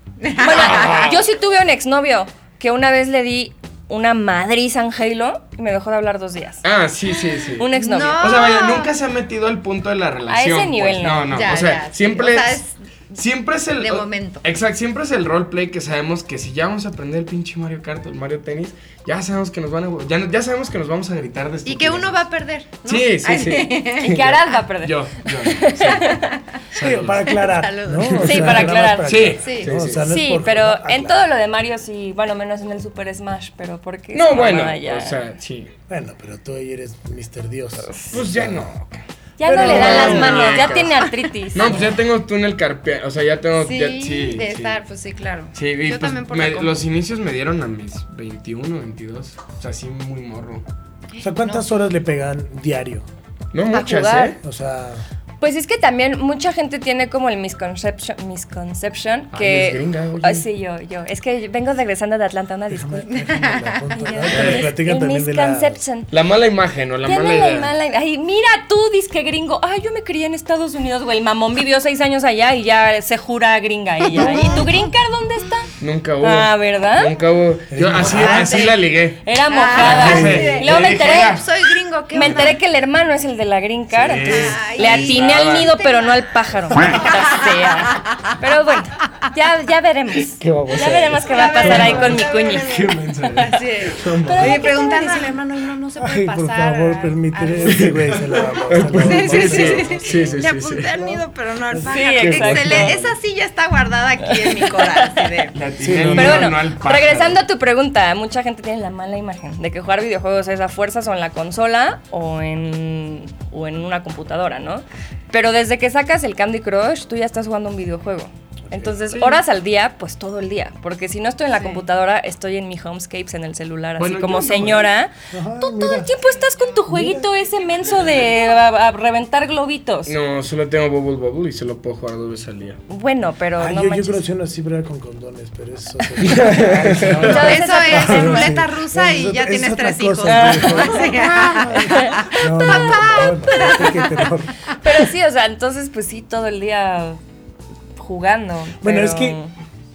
Bueno, yo sí tuve un exnovio que una vez le di una madriz a Halo y me dejó de hablar dos días. Ah, sí, sí, sí. Un exnovio. No. O sea, vaya, nunca se ha metido al punto de la relación. ese nivel pues. no. No, no. Ya, o sea, ya, sí. siempre O sea, es. Siempre es el. de o- momento. Exacto, siempre es el roleplay que sabemos que si ya vamos a aprender el pinche Mario Kart o el Mario Tennis, ya sabemos que nos van a. Ya, ya sabemos que nos vamos a gritar de este Y que uno va a perder. ¿no? Sí, sí, Ay, sí. Y que Arad va a perder. Yo, yo. sí. sí, para aclarar. Saludos. ¿no? O Sí, sea, nada más para aclarar. Sí, Sí. sí, No, o sí. sea, no es Sí, por- pero no, en aclarar. todo lo de Mario sí, bueno, menos en el Super Smash, pero porque No, esa bueno, mamada ya- o sea, sí. Bueno, pero tú ahí eres Mr. Dios. Pues ya no. ya no pero le dan no, las no, manos, no, ya no. tiene artritis. No, pues ya tengo túnel carpiano, o sea, ya tengo Sí, ya- sí, de sí. estar, pues sí, claro. Sí, y Yo pues, también por me- la compu. los inicios me dieron a mis 21, 22, o sea, sí muy morro. O sea, ¿cuántas horas le pegan diario? No Pa' muchas, jugar. ¿eh? O sea, Pues es que también mucha gente tiene como el misconception, misconception Ay, que... es gringa, oye. Ah, sí, yo, yo. Es que vengo regresando de Atlanta, una disculpa. déjame déjame la apunto. Y yo, Ahorita nos platican el también de la... misconception. La mala imagen o la Tiene mala la idea. mala idea. Ay, mira tú, disque gringo. Ay, yo me crié en Estados Unidos, güey. El mamón vivió seis años allá y ya se jura gringa ella. ¿Y tu green card dónde está? Nunca hubo. Ah, ¿verdad? Nunca hubo. Yo así, así la ligué. Era Ah, mojada. sí. Y Le luego me dije, enteré, "Oiga, Soy gringo, ¿qué me onda? enteré que el hermano es el de la green card. Sí. entonces, Ay, le atiné al estaba. nido, pero no al pájaro. Maldita sea. Pero bueno, ya, ya veremos. Qué babosa ya veremos eres. qué va a pasar ahí con mi Ya cuñi. veremos. Qué mensa eres. Así es. Oye, preguntando al hermano, no, no se puede Ay, pasar. por favor, a- permítele. al- Este güey se la vamos, se la vamos. Sí, sí, sí, sí, Le sí, sí. apunté al nido, pero no al pájaro. Sí, exacto. Excelente. Esa sí ya está guardada aquí en mi corazón. así de- La atiné al Pero nido, bueno, no al pájaro. regresando a tu pregunta, mucha gente tiene la mala imagen de que jugar videojuegos es a fuerzas o en la consola o en, o en una computadora, ¿no? Pero desde que sacas el Candy Crush, tú ya estás jugando un videojuego. Entonces, horas al día, pues todo el día. Porque si no estoy en la computadora, estoy en mi homescapes, en el celular, Bueno, yo así como no. ¿eh? señora. Ajá, tú todo mira. el tiempo estás con tu jueguito ese menso de a- a reventar globitos. No, solo tengo Bubble Bubble y solo puedo jugar dos veces al día. Bueno, pero Ay, no Ah, yo, yo manches. conocí una cifra con condones, pero eso es Yo a veces Eso es otra- ruleta rusa y Es ya otra- es tienes otra tres hijos. cosa, Sí. No, no, no, no, no, qué terror. Pero sí, o sea, entonces pues sí, todo el día jugando. Bueno, pero- es que